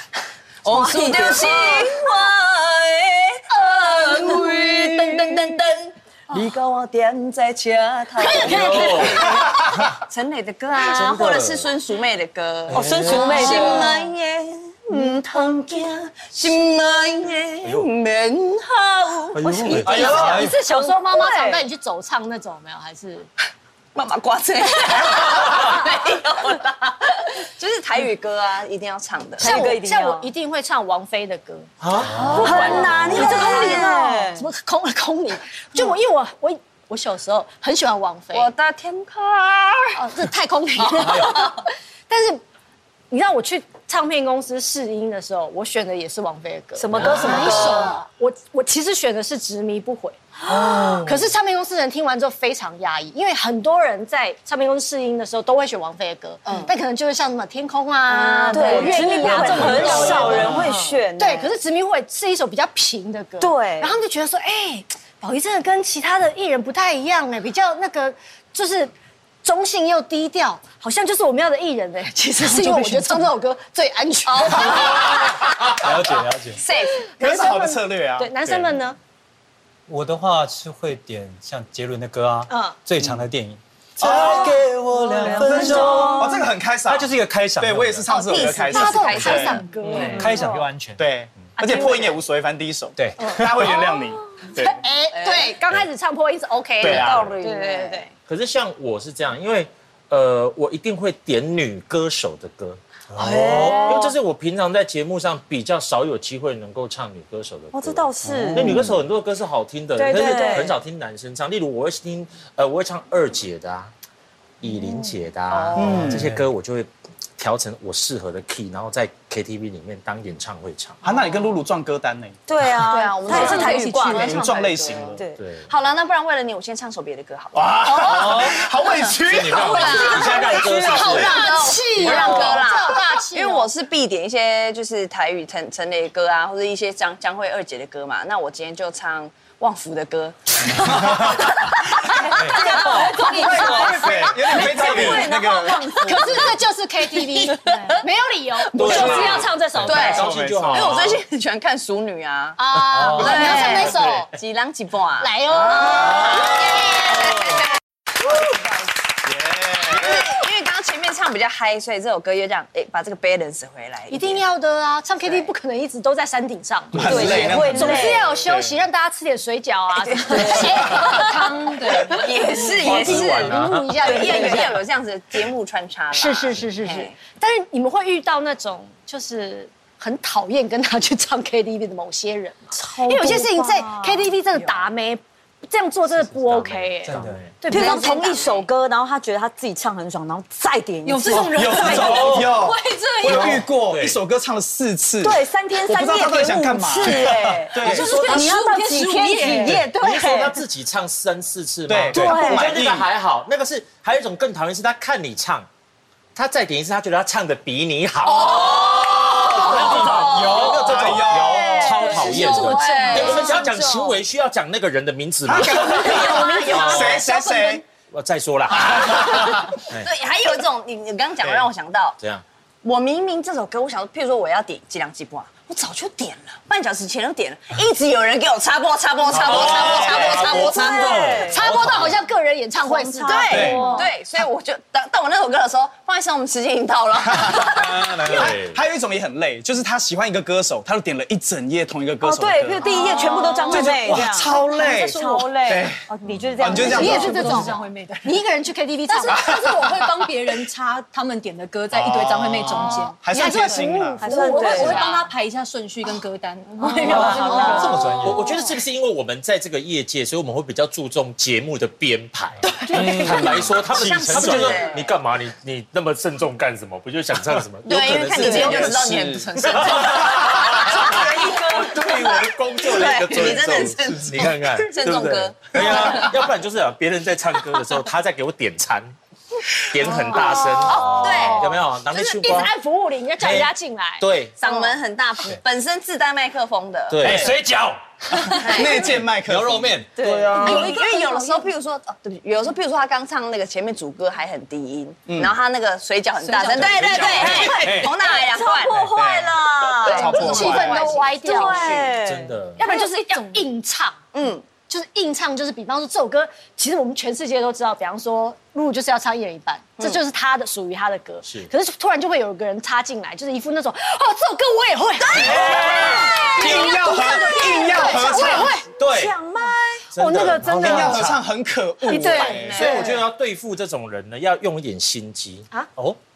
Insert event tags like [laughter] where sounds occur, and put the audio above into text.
哦我数掉心呃怀恩惠，噔噔噔噔。你跟我点在车头，陈磊的歌啊，或者是孙淑妹的歌。哦，孙淑妹心的，爱的唔通惊，心爱哎的免哭。哎呦，哎你呦是小时候妈妈常带你去走唱那种没有？还是妈妈挂 [laughs] 这，没有啦，就是台语歌啊，一定要唱的。像我一定像我要一，定会唱王菲的歌，不很难，你这个脸哎什，么空空你，就我因为我我我小时候很喜欢王菲，我的天空，哦，这太空灵了。但是你知道我去唱片公司试音的时候，我选的也是王菲的歌，什么歌？什么一首啊？我我其实选的是《执迷不悔》。哦。可是唱片公司人听完之后非常压抑，因为很多人在唱片公司试音的时候都会选王菲的歌，但可能就是像什么《天空》啊、嗯对我，愿意啊这种很比较少人会选。啊对，可是《执迷不悔》是一首比较平的歌。对然后他们就觉得说，哎，宝仪真的跟其他的艺人不太一样哎，比较那个就是中性又低调，好像就是我们要的艺人哎。 [laughs] 其实是因为我觉得唱这首哦歌最安全。 [laughs] 了解了解。 safe，可是好的策略啊。对，男生们呢？我的话是会点像杰伦的歌啊，嗯最长的电影。再给我两分钟，哦，这个很开嗓，它就是一个开场。对我也是唱这首歌开大家嗓，都有开嗓歌哎。开场又安全。对，而且破音也无所谓，反正第一首，对大家会原谅你。对哎，对，刚开始唱破音是 OK 对的，啊，对对对对。可是像我是这样，因为呃，我一定会点女歌手的歌。哦，因为这是我平常在节目上比较少有机会能够唱女歌手的歌。哦，这倒是那女歌手很多歌是好听的，对可对是对很少听男生唱。例如我会听，呃，我会唱二姐的、啊、以琳姐的、啊，嗯，这些歌我就会调成我适合的 key，然后在 KTV 里面当演唱会唱。啊，那你跟露露撞歌单呢？ [laughs] 对啊，对啊，我们他也是台一起语挂的你们撞类型的。对，对，好了，那不然为了你，我先唱首别的歌好了。哇，好委屈。你让我，你现在让歌手好大气我哦，让歌啦，这好大气哦。因为我是必点一些就是台语陈陈雷的歌啊，或者一些江江蕙二姐的歌嘛。那我今天就唱旺福的歌，哇塞，有点非常有那个， [laughs] 可是这就是 [laughs] KTV，没有理由，啊我就是要唱这首歌。对高兴就好。啊因为我最近很喜欢看《熟女》啊，啊，我们要唱那首对，几郎几半啊，来哦。因为刚刚前面唱比较嗨，所以这首歌又这样，哎，把这个 balance 回来一一点。定要的啊！唱 KTV 不可能一直都在山顶上，很累那会样。总是累。要有休息，让大家吃点水饺啊，对汤对，也是也是，撸嗯一下，对，要练一有下要。有这样子的节目穿插啦。是是是是是嘿，但是你们会遇到那种就是很讨厌跟他去唱 KTV 的某些人吗？因为有些事情在 KTV 真的达没，这样做真的不啊 OK 哎真。的。对，譬如不要说这样同一首歌，然后他觉得他自己唱很爽，然后再点一有次这，种人 [laughs] 有这种有，我有遇过，对一首歌唱了四次。对，三天三我不知夜道他到底点想干五嘛 [laughs] 次，哎，对，就是说你要到几天几夜，对，说他自己唱三四次吗？对对我觉得对那个还好，那个是还有一种更讨厌是他看你唱，他再点一次，他觉得他唱的比你好。哦，有这种有哎超讨厌的。对对我们只要讲行为，需要讲那个人的名字吗？谁谁谁，我再说啊啦，对，还有一种你你刚刚讲的让我想到，这样我明明这首歌，我想说，譬如说我要点几两几波啊，我早就点了，半小时前就点了，一直有人给我插播插播插播插播插播插播插播，对插播到好像个人演唱会似的。对对，所以我就当当我那首歌的时候，不好意思，我们时间已经到了， [laughs] 对，还有一种也很累，就是他喜欢一个歌手，他就点了一整夜同一个歌哦，手的对，譬如歌，第一页全部都张惠妹哦这哇，啊样，超累，超累对。哦，你就是这样，哦你就是这样你也是这这种种张惠妹的人。你一个人去 KTV 但唱是， [laughs] 但是我会帮别人插他们点的歌在一堆张惠妹中间，还算贴心哦啦。还算我会我会对。帮他排一下顺序跟歌单。这么专我业，我觉得是不是因为我们在这个业界，所以我们会比较注重节目的编排？对，坦白说，他们起承他们就说转合你干嘛？你你那么慎重干什么？不就想唱什么？对，因为看你今天就 [laughs] 知道你很很慎重，对我的工作的一个尊重，对你真的很慎重你看看，慎重对不对哥，对呀，要不然就是啊别人在唱歌的时候，他在给我点餐，点很大声，哦对，有没有？拿那就是去一直光，按服务铃，要叫人家进来。对嗓门很大，本身自带麦克风的，对，哎水饺、内建麦克风牛肉，面，对啊，有因为有的时候，譬如说，哦，对不起，有的时候，譬如说他刚唱那个前面主歌还很低音，然后他那个嗯水饺很大声，水饺对对对，红大来两罐，破坏了，超破气氛坏。都歪掉，对，真的。要不然就是要硬唱，嗯嗯，就是硬唱，就是比方说这首歌，其实我们全世界都知道，比方说露露就是要唱一人一半，这就是她的属于她的歌，是可是突然就会有个人插进来，就是一副那种哦，这首歌我也会，硬要合，硬要合我也唱，会，对，抢麦，哦，那个真硬要的合唱很可恶。对所以我觉得要对付这种人呢，要用一点心机啊啊。哦，